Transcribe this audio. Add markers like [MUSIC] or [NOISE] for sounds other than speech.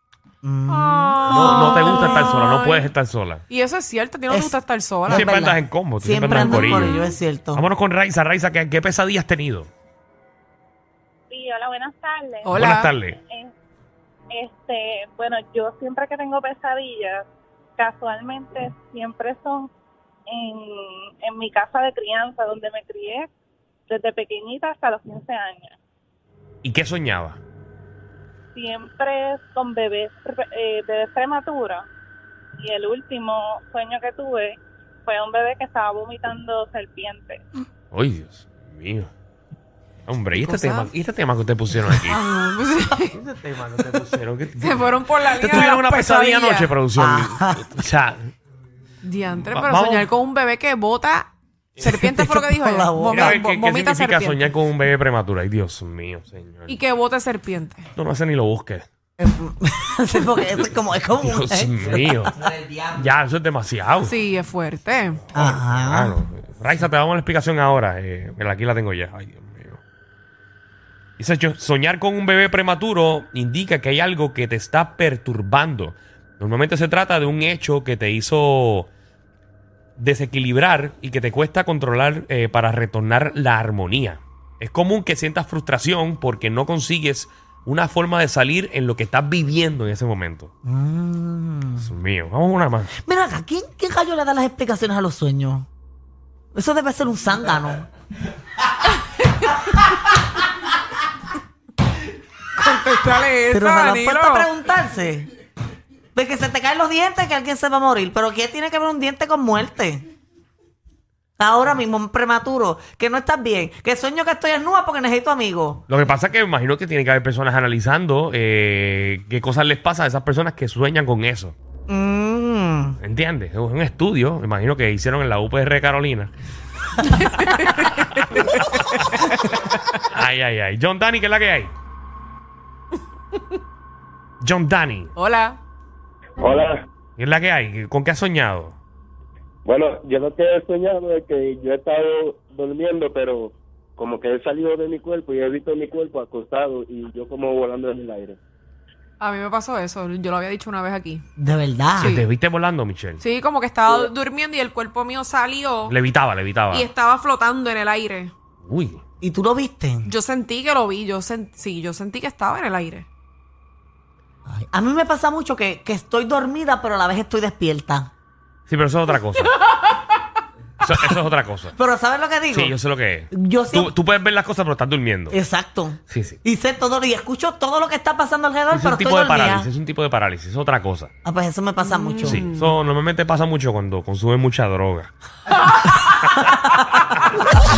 Mm. Ah. No, no te gusta estar sola, no Ay. puedes estar sola. [LAUGHS] Y eso es cierto, a ti no te Es- gusta estar Tú sola. Es siempre verdad. andas en combo, tú siempre, Siempre andas ando en por ello, corillo. es cierto. Vámonos con Raiza. Raiza, ¿qué, qué pesadilla has tenido? Sí, hola, buenas tardes. Hola. Buenas tardes. Eh, Este, bueno, yo siempre que tengo pesadillas, casualmente siempre son en, en mi casa de crianza, donde me crié desde pequeñita hasta los 15 años. ¿Y qué soñaba? Siempre con bebés, pre- eh, bebés prematuros. Y el último sueño que tuve fue un bebé que estaba vomitando serpientes. Ay, Dios mío. Hombre, ¿y este, Cosas. tema, ¿y este tema que ustedes pusieron [LAUGHS] aquí? Ah, no, pues, este tema que ustedes pusieron? ¿Qué- [LAUGHS] se fueron por la Ustedes línea de tuvieron las una pesadilla pesadillas. anoche, producción. Ah. O sea, Diantre, Va- pero vamos. soñar con un bebé que [LAUGHS] bota serpiente fue lo que dijo Por la ella. boca. Vomi- mira a ver qué, vo- qué [LAUGHS] Vomita significa serpiente. soñar con un bebé prematuro. Ay, Dios mío, señor. Y que bote serpiente. Tú no haces ni lo busques. [LAUGHS] Sí, porque eso es como... Es como un- Dios mío. Ya, eso es demasiado. Sí, es fuerte. Ajá. Claro. Raiza, te damos la explicación ahora. eh, mira, aquí la tengo ya. Ay, Dios mío. Dice, yo, soñar con un bebé prematuro indica que hay algo que te está perturbando. Normalmente se trata de un hecho que te hizo desequilibrar y que te cuesta controlar eh, para retornar la armonía. Es común que sientas frustración porque no consigues una forma de salir en lo que estás viviendo en ese momento. Mm. Dios mío, vamos una más. Mira acá, ¿quién, ¿quién gallo le da las explicaciones a los sueños? Eso debe ser un zángano. Contestale eso, Pero se lo han puesto a Danilo. preguntarse. De que se te caen los dientes, que alguien se va a morir. Pero ¿qué tiene que ver un diente con muerte? Ahora mismo, un prematuro, que no estás bien, que sueño que estoy desnuda porque necesito amigos. Lo que pasa es que me imagino que tiene que haber personas analizando eh, qué cosas les pasa a esas personas que sueñan con eso. Mm. ¿Entiendes? Es un estudio, me imagino que hicieron en la UPR de Carolina. ay, ay, ay. John Danny, ¿qué es la que hay? John Danny, Hola. Hola. ¿qué es la que hay? ¿Con qué has soñado? Bueno, yo lo que he soñado es que yo he estado durmiendo, pero como que he salido de mi cuerpo y he visto mi cuerpo acostado y yo como volando en el aire. A mí me pasó eso. Yo lo había dicho una vez aquí. De verdad. Que Sí. te viste volando, Michelle. Ah. Sí, como que estaba Uh. durmiendo y el cuerpo mío salió Levitaba, levitaba. y estaba flotando en el aire. Uy. ¿Y tú lo viste? Yo sentí que lo vi. Yo sen- sí, yo sentí que estaba en el aire. Ay, a mí me pasa mucho que, que estoy dormida, pero a la vez estoy despierta. Sí, pero eso es otra [LAUGHS] cosa. Eso, eso es otra cosa. Pero ¿sabes lo que digo? Sí, yo sé lo que es. Yo Tú, siempre- tú puedes ver las cosas, pero estás durmiendo. Exacto. Sí, sí. Y sé todo y escucho todo lo que está pasando alrededor, Es pero un estoy tipo de dormida. parálisis, es un tipo de parálisis, es otra cosa. Ah, pues eso me pasa mucho. Sí, eso normalmente pasa mucho cuando consumen mucha droga.